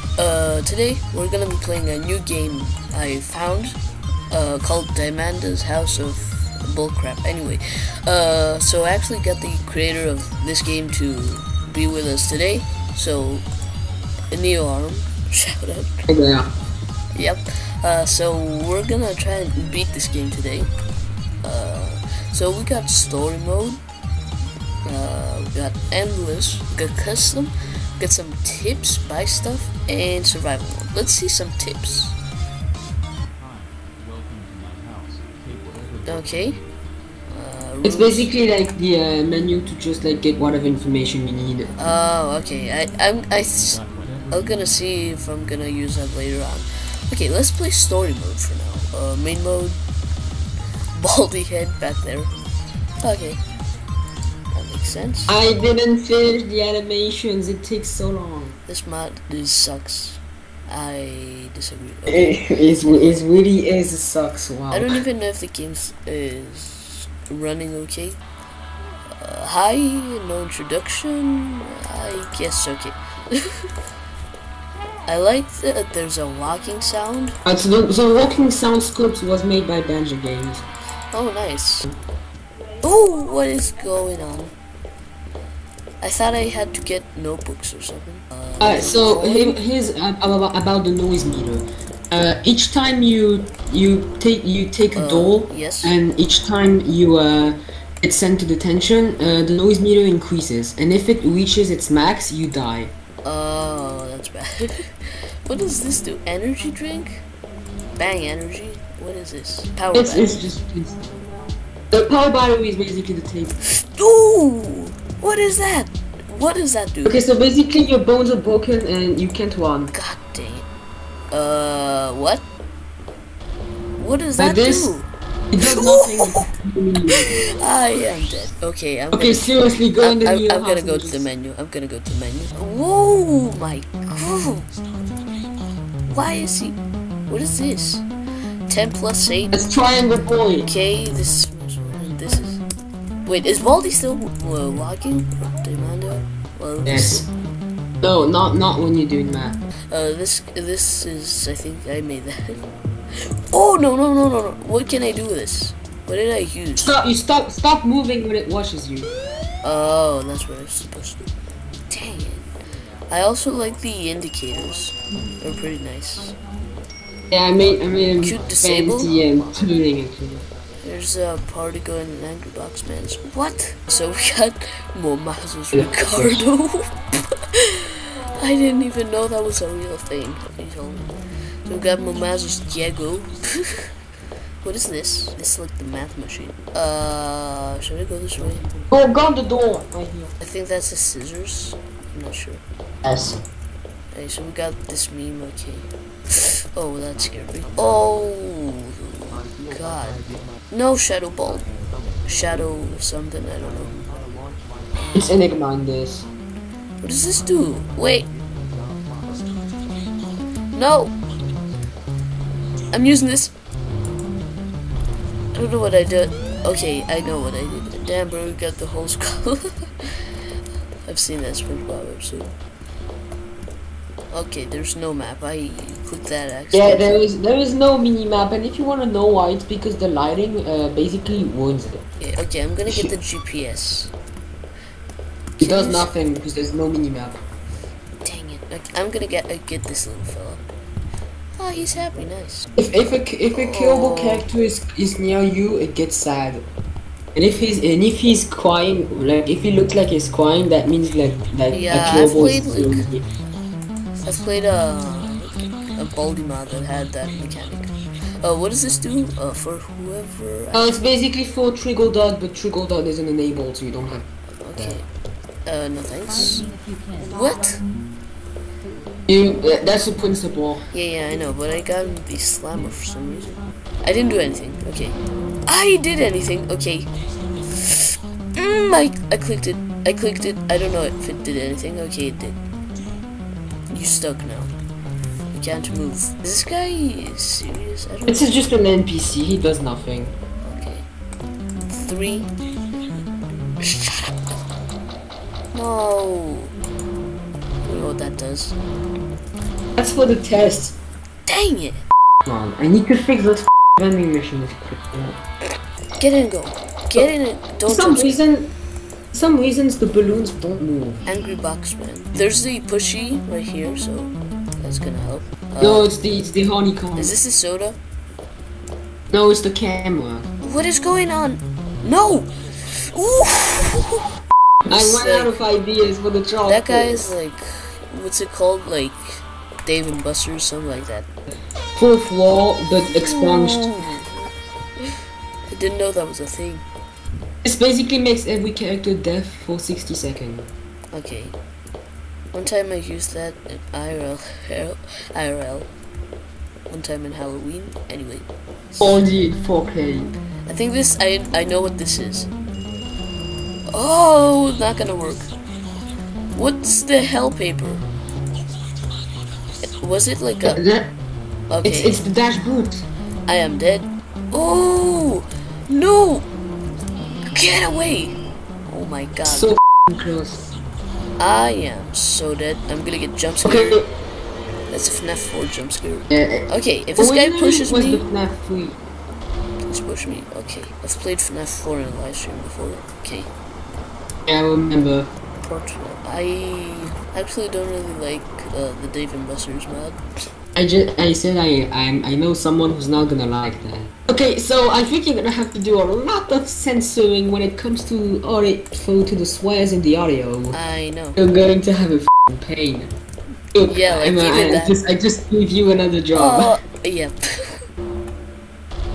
Uh, today we're gonna be playing a new game I found, uh, called Diamanda's House of Bullcrap. Anyway, uh, so I actually got the creator of this game to be with us today. So, Neo Arm, shout out. Yeah. Yep. Uh, so we're gonna try and beat this game today. Uh, so we got story mode. Uh, we got endless. We got custom. We got some tips, buy stuff, and survival mode. Let's see some tips. Okay. Uh, It's basically like the uh, menu to just like get whatever information we need. Oh, okay. I, I'm, I, I'm gonna see if I'm gonna use that later on. Okay, let's play story mode for now. Uh, main mode. Baldi head back there. Okay. That makes sense. I didn't finish the animations. It takes so long. This mod this sucks. I disagree. Okay. It, it's, it really is sucks. Wow. I don't even know if the game is running okay. Uh, hi, no introduction. I guess okay. I like that there's a walking sound. Uh, so the, so Walking Sound Scopes was made by Banjo Games. Oh, nice. Oh, what is going on? I thought I had to get notebooks or something. Uh, Uh, so he- here's uh, about, the noise meter. Uh, each time you you take you take a Uh, doll, yes. and each time you uh, it's sent to detention, uh, the noise meter increases, and if it reaches its max, you die. Oh, that's bad. what does this do? Energy drink? Bang energy? What is this? Power It's, battery. it's just the power battery is basically the tape. Ooh! What is that? What does that do? Okay, so basically your bones are broken and you can't run. God dang it. Uh, what? What does Like that this? do? It does nothing. I am dead. Okay, I'm okay, gonna, seriously, go in I'm, the I'm, I'm gonna go to the menu. I'm gonna go to the menu. Whoa, my god. Why is he? What is this? 10 plus 8. It's triangle boy. Okay, this this is. Wait, is Baldi still uh, walking? Demando? Well, Yes. No, not not when you're doing that. Uh, this this is. I think I made that. Oh no no no no no! What can I do with this? What did I use? Stop! You stop! Stop moving when it washes you. Oh, that's what I was supposed to. do. Dang it! I also like the indicators. They're pretty nice. Yeah, I made I made Cute disable? fancy and tuning it. There's a party going in Angry Box Man. What? So we got Momazo's Ricardo. I didn't even know that was a real thing. He told me. So we got Momazo's Diego. what is this? This is like the math machine. Uh, should I go this way? Oh, guard the door right here. I think that's the scissors. I'm not sure. Yes. Okay, so we got this meme, okay. Oh, that scared me. Oh, God. No Shadow Ball. Shadow something, I don't know. It's Enigma in this. What does this do? Wait. No. I'm using this. I don't know what I did. Okay, I know what I did. Damn, bro, we got the whole skull. I've seen that SpongeBob episode. Okay, there's no map. I clicked that Yeah, there is there is no mini map, and if you want to know why, it's because the lighting uh, basically ruins it. Yeah, okay, I'm gonna get the GPS. It does Can you- nothing because there's no mini map. Dang it! Like, I'm gonna get uh, get this little fella. Oh, he's happy. Nice. If if a if a killable Oh. character is is near you, it gets sad. And if he's and if he's crying, like if he looks like he's crying, that means like like Yeah, a I've killable played, like- here. I've played a Baldi mod that had that mechanic. Uh, what does this do? Uh, for whoever. Uh, it's basically for Triggle Dot, but Triggle Dot isn't enabled, so you don't have. Okay. Uh, no thanks. What? You, that- that's the principle. Yeah, yeah, I know, but I got the slammer for some reason. I didn't do anything. Okay. I did anything. Okay. Mm, I, I clicked it. I clicked it. I don't know if it did anything. Okay, it did. You stuck now. Can't move. Is this guy is serious? I don't This is just an NPC. He does nothing. Okay. three. Shut up. No. I don't know what that does. That's for the test. Dang it. On, I need to fix those vending machines. Get in and go. Get in and For don't some reason, some reasons the balloons don't move. Angry Boxman. There's the pushy right here, so that's gonna help. Uh, no, it's the it's the honeycomb. Is this the soda? No, it's the camera. What is going on? No! Ooh! I ran out of ideas for the chocolate. That guy is like, what's it called? Like Dave and Buster's, or something like that. fourth wall, but expunged. I didn't know that was a thing. This basically makes every character deaf for 60 seconds. Okay. One time I used that in IRL. IRL. One time in Halloween. Anyway. Only in 4K. I think this, I, I know what this is. Oh, not gonna work. What's the hell paper? Was it like a, okay. It's it's the dash boot. I am dead. Oh no! Get away! Oh my god. So close. I am so dead. I'm gonna get jump scared. Okay. That's a FNAF 4 jump scare. Yeah. Okay, if this guy pushes me, FNAF 3. please push me. Okay, I've played FNAF 4 in a live stream before. Okay, Yeah, I remember. Portal. I actually don't really like uh, the Dave and Buster's mod. I just I said I I'm, I know someone who's not gonna like that. Okay, so I think you're gonna have to do a lot of censoring when it comes to audio to the swears in the audio. I know. You're going to have a f***ing pain. Look, Yeah, like I'm, you uh, I that. just I just gave you another job. Oh, yep.